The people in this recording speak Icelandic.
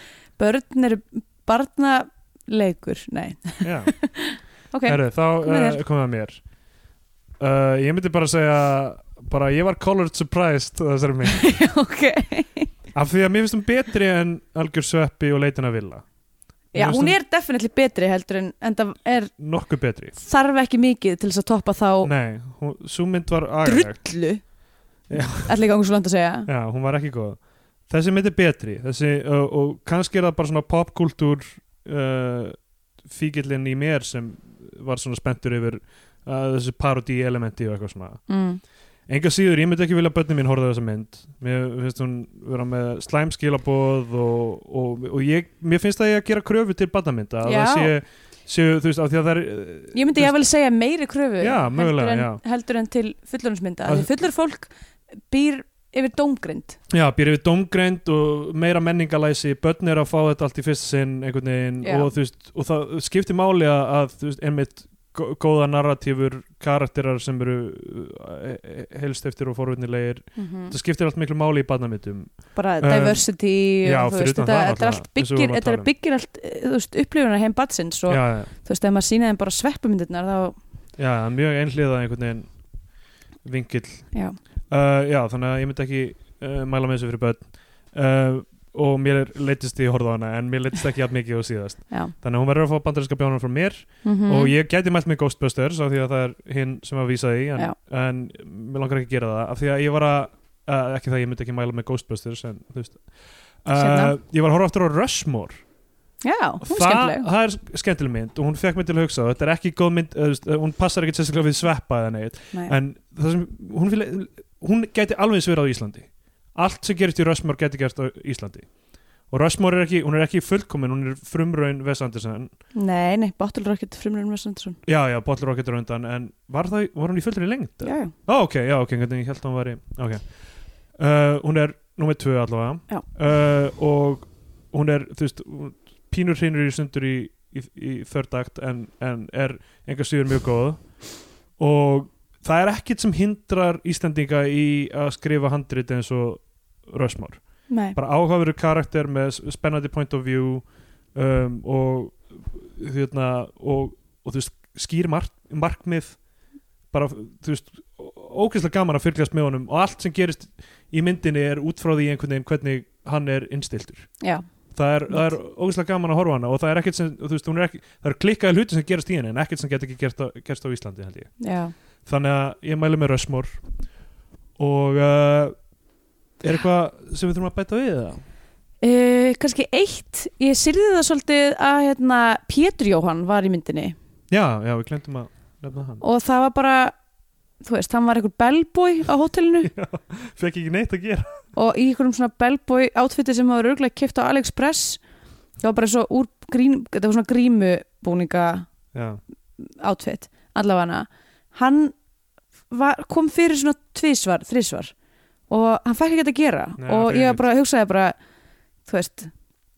börn eru barnaleikur nei, já ok, Herru, þá með uh, þér. komið að mér uh, Ég myndi bara segja bara ég var colored surprised þessari mynd ok af því að mér finnst hún betri en Algjör Sveppi og Leitin að Villa Já, Mér finnst hún er definitely betri heldur en, en það er, nokkuð betri þarf ekki mikið til þess að toppa þá Nei, hún, sú mynd var agaleg drullu Já. ætla ekki að hún svo langt að segja Já, hún var ekki góð Þessi mynd er betri þessi, uh, og kannski er það bara svona popkultúr uh, fíkillin í mér sem var svona spenntur yfir uh, þessu parodí elementi og eitthvað svona mm. Enga síður, ég myndi ekki vilja að bönni mín horfa á þessa mynd Mér finnst hún vera með slæm skilaboð og, og, og ég, mér finnst það ég að gera kröfu til bannamynda að Já. það sé, séu, þú veist, af því að það er eh, Ég myndi þú ég vel segja meiri kröfu Já, mögulega, heldur, en, já. heldur en til fullorðinsmynda Að- Því fullur fólk býr yfir dómgrind Já, býr yfir domgreind og meira menningalæsi börn er að fá þetta allt í fyrsta sinn einhvern veginn Já. og þú veist og það skiptir máli að, að þú veist, einmitt gó- góða narratífur karakterar sem eru eh, helst eftir og forvitnilegir Mm. það skiptir allt miklu máli í barnamyndum Bara Um, diversity já, og þú fyrir veist, utan þetta, það þetta náttúrulega, er allt eins og við byggir, vorum að þetta tala um. byggir allt, eh, þú veist, upplifunar heim batsins og Já, já. þú veist, ef maður sýna þeim bara sveppumyndirnar þá, Já, það er mjög einhliða einhvern veginn vingill já, uh, Já, þannig að ég myndi ekki uh, mæla með þessu fyrir börn uh, og mér leittist því að horfa á hana en mér leittist ekki jafn mikið og síðast já þannig að hún verður að fá bandarinska bjánum frá mér mm og ég gæti mælt með Ghostbusters af því að það er hinn sem að vísa í en, Já. en mér langar ekki að gera það af því að ég var að, uh, ekki það ég myndi ekki mæla með Ghostbusters en þú veist uh, Seinna. ég var að horfa aftur á Rushmore Já, hún það, er skemmtileg það er skemmtileg mynd og hún fekk mig til að hugsa þetta er ekki góð mynd, uh, veist, hún passar ekki sérstaklega við sveppa eða neitt Nei. en það sem hún, vil, hún gæti alveg eins verið á Íslandi allt sem gerist í Rushmore gæti gerst á Íslandi og Rushmore er ekki, hún er ekki fullkomin hún er frumraun Wes Anderson Nei, nei, Bottle Rocket frumrun Wes Anderson já, já, Bottle Rocket er á undan en var, það, var hún í fullri lengd? Já, já, Ó, ok, já, ok, hvernig ég held að hún var í ok uh, hún er nummer tvö allavega Já. uh, og hún er, þú veist hún- pínur hreinur í sundur í, í, í þördakt en, en er enga síður mjög góð og það er ekkit sem hindrar Íslendinga í að skrifa handrit eins og Rushmore nei, bara áhugaveru karakter með s- spennandi point of view um, og hérna og, og þú veist skýr mark, markmið bara þú veist ógeðslega gaman að fylgjast með honum og allt sem gerist í myndinni er út frá því einhvern veginn hvernig hann er innstiltur já, það er, það er ógeðslega gaman að horfa á hana og það er ekkert sem, þú veist, hún er ekki það er klikkaði hluti sem gerast í henni en ekkert sem get ekki gerst á, gerst á Íslandi held ég já þannig að ég mælu með Rushmore og uh, er eitthvað sem við þurfum að bæta við það? Uh, kannski eitt, ég syrði það svolítið að hérna, Pétur Jóhann var í myndinni Já, já, við glemtum að nefna hann og það var bara þú veist, hann var einhver bellboy á hótelinu Fekk ekki neitt að gera og í einhverjum svona bellboy átfitti sem var örgulega kipt á AliExpress það var bara svo úr grín, þetta var svona grímubúninga Já, átfitt allavega hann var, kom fyrir svona tvísvar, þrísvar og hann fæk ekki þetta að gera Nei, og hann fékk ég ekkert. bara hugsaði bara þú veist,